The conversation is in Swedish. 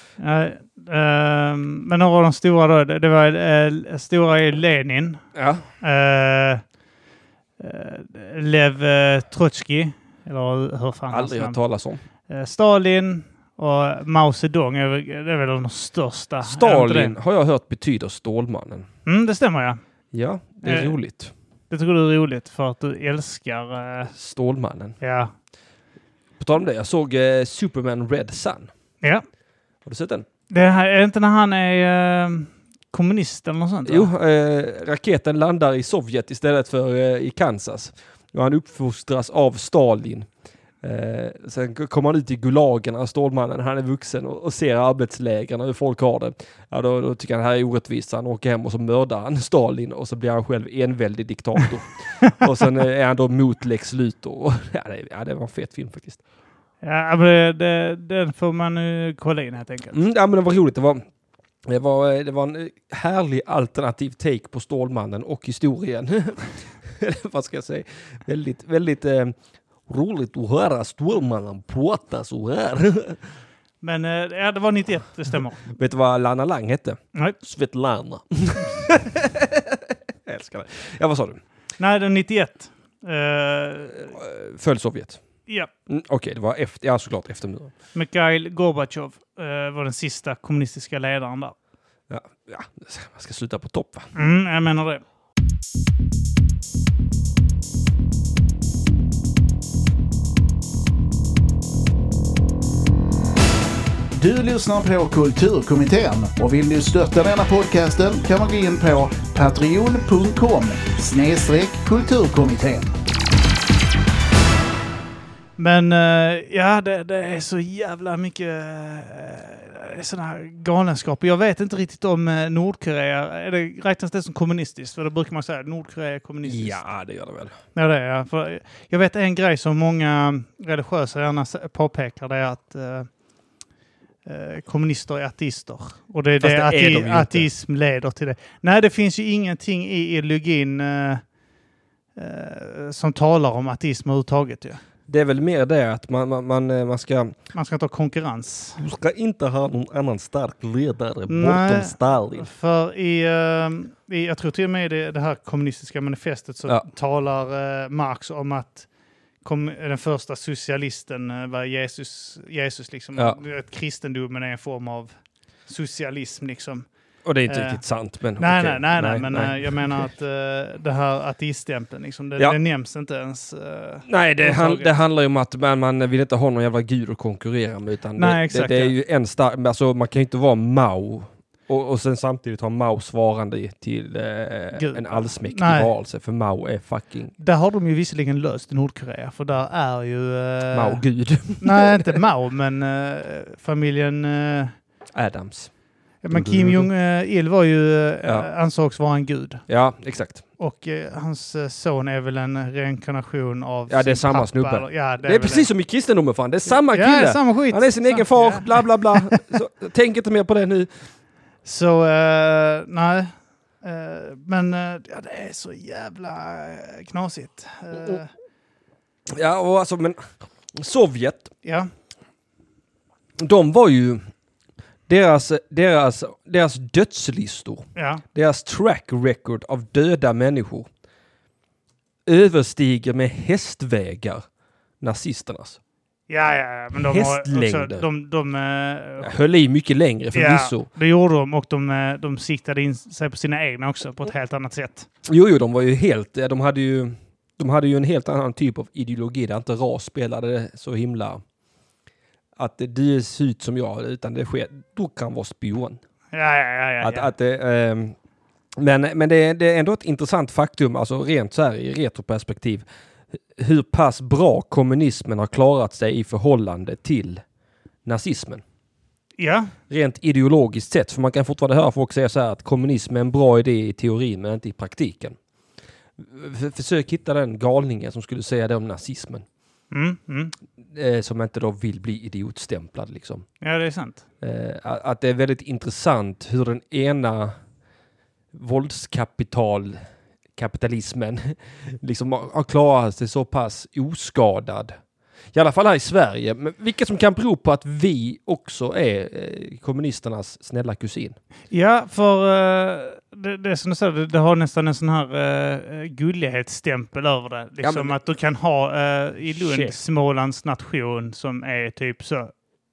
Nej, ehm, men några av de stora då, det, det var eh, stora är Lenin, Ja. eh, eh, Lev eh, Trotskij, eller hur fan hans Aldrig namn. hört talas om. Eh, Stalin och Mao Zedong, är, väl- det är väl de största. är det inte Stalin har jag hört betyder Stålmannen. Det? Mm, det stämmer ja. Ja, det är Eh. roligt. Det tycker du är roligt för att du älskar, eh, Stålmannen. ja. På tal om det, jag såg eh, Superman Red Sun. ja. Har du sett den? Det här, är det inte när han är eh, kommunist eller något sånt? va? Jo, eh, raketen landar i Sovjet istället för eh, i Kansas. Och han uppfostras av Stalin. Eh, sen k- kommer han ut i Gulagen, här Stålmannen, han är vuxen och, och ser arbetslägren och hur folk har det. Ja, då, då tycker han det här är orättvist, så han åker hem och så mördar han Stalin och så blir han själv enväldig diktator. och sen eh, är han då mot Lex Luthor. ja, det, ja, det var en fet film faktiskt. Ja, men det, det, den får man nu kolla in helt enkelt. Mm, ja, men det var roligt. Det var, det, var, eh, det var en härlig alternativ take på Stålmannen och historien. Eller Vad ska jag säga? Väldigt, väldigt eh, roligt att höra Stålmannen prata så här. Men eh, ja, det var 91, det stämmer. Vet du vad Lana Lang hette? Nej, Svetlana. jag älskar det. Ja, vad sa du? nej det var 91. Eh, Eh, Föll Sovjet? ja, Mm, Okej, det var efter, ja såklart efter muren. Mikhail Gorbachev eh, var den sista kommunistiska ledaren där. Ja, ja, man ska sluta på topp va? Mm, jag menar det. Du lyssnar på Kulturkommittén och vill du stötta denna podcasten kan man gå in på patreon.com snedstreck kulturkommittén. Men eh, ja, det, det är så jävla mycket eh, sådana här galenskaper. Jag vet inte riktigt om eh, Nordkorea. Är det, räknas det som kommunistiskt? För då brukar man säga Nordkorea är kommunistiskt. Ja, det gör det väl. Ja, det är, jag. för jag vet en grej som många religiösa gärna s- påpekar, det är att eh, eh, kommunister är ateister. Och det är Fast det, det är de ju ate- inte. ateism leder till det. Nej, det finns ju ingenting i ideologin eh, eh, som talar om ateism överhuvudtaget. Ja. Det är väl mer det att man, man, man, eh, man ska... Man ska inte ha konkurrens. Du ska inte ha någon annan stark ledare Nej. bortom Stalin. För i, eh, i, jag tror till och med i det, det här kommunistiska manifestet så Ja. talar eh, Marx om att kom, den första socialisten eh, var Jesus. Jesus liksom, Ja. att kristendomen är en form av socialism liksom. Och det är inte Eh. riktigt sant, men Nej, okej. nej, nej, nej, men eh, jag menar att eh, det här ateiststämpeln liksom, det, Ja. det nämns inte ens. eh, Nej, det, han, överhuvudtaget. det handlar ju om att man, man vill inte ha någon jävla gud att konkurrera med. Utan Nej, det, exakt, det, det är ja. ju en stark... Alltså, man kan ju inte vara Mao och, och sen samtidigt ha Mao svarande i- till eh, Gud. en allsmäktig Nej. varelse, för Mao är fucking där har de ju visserligen löst i Nordkorea, för där är ju... eh, Mao-gud. Nej, inte Mao, men eh, familjen... eh, Adams. Ja, men Kim Jong-Il var ju, eh, Ja. ansågs vara en gud. Ja, exakt. Och eh, hans eh, son är väl en reinkarnation av Ja, det är sin samma pappa, snubbe. eller- Ja, Det det är, precis som i kristendomen, fan. Det är samma Ja, kille. det är samma skit. han är sin egen Sam- far, bla ja. bla bla. Så, tänk inte mer på det nu. Så, eh, nej. Eh, men eh, ja, det är så jävla eh, knasigt. Eh, Mm. Ja, och alltså, men Sovjet, ja, de var ju... Deras, deras, deras dödslistor, ja. deras track record av döda människor överstiger med hästvägar nazisternas. Ja, ja, ja, men de Hästlängder. har också, de, de, eh, Jag höll i mycket längre förvisso. ja, det gjorde de och de, eh, de siktade in sig på sina egna också på ett helt annat sätt. Jo, jo, de var ju helt... eh, De hade ju, de hade ju en helt annan typ av ideologi där inte ras spelade så himla... Att eh, du ser ut som jag, utan det sker... Du kan vara spion. Ja, ja, ja. ja, Att, ja. att, det, ehm, men men det, är- det är ändå ett intressant faktum, alltså rent så här i retroperspektiv, hur pass bra kommunismen har klarat sig i förhållande till nazismen. ja. Rent ideologiskt sett, för man kan fortfarande höra folk säga så här att kommunism är en bra idé i teorin men inte i praktiken. F- försök hitta den galningen som skulle säga det om nazismen, Mm, mm. eh, som inte då vill bli idiotstämplad liksom. ja, det är sant. Eh, a- att det är väldigt intressant hur den ena våldskapital kapitalismen liksom har har klarat sig så pass oskadad. I alla fall här i Sverige, men vilket som kan bero på att vi också är eh, kommunisternas snälla kusin. Ja, för eh, det, det är som du säger, det, det har nästan en sån här eh, gullighetsstämpel över det. Liksom men- att du kan ha eh, i Lund Shit. Smålands nation som är typ så,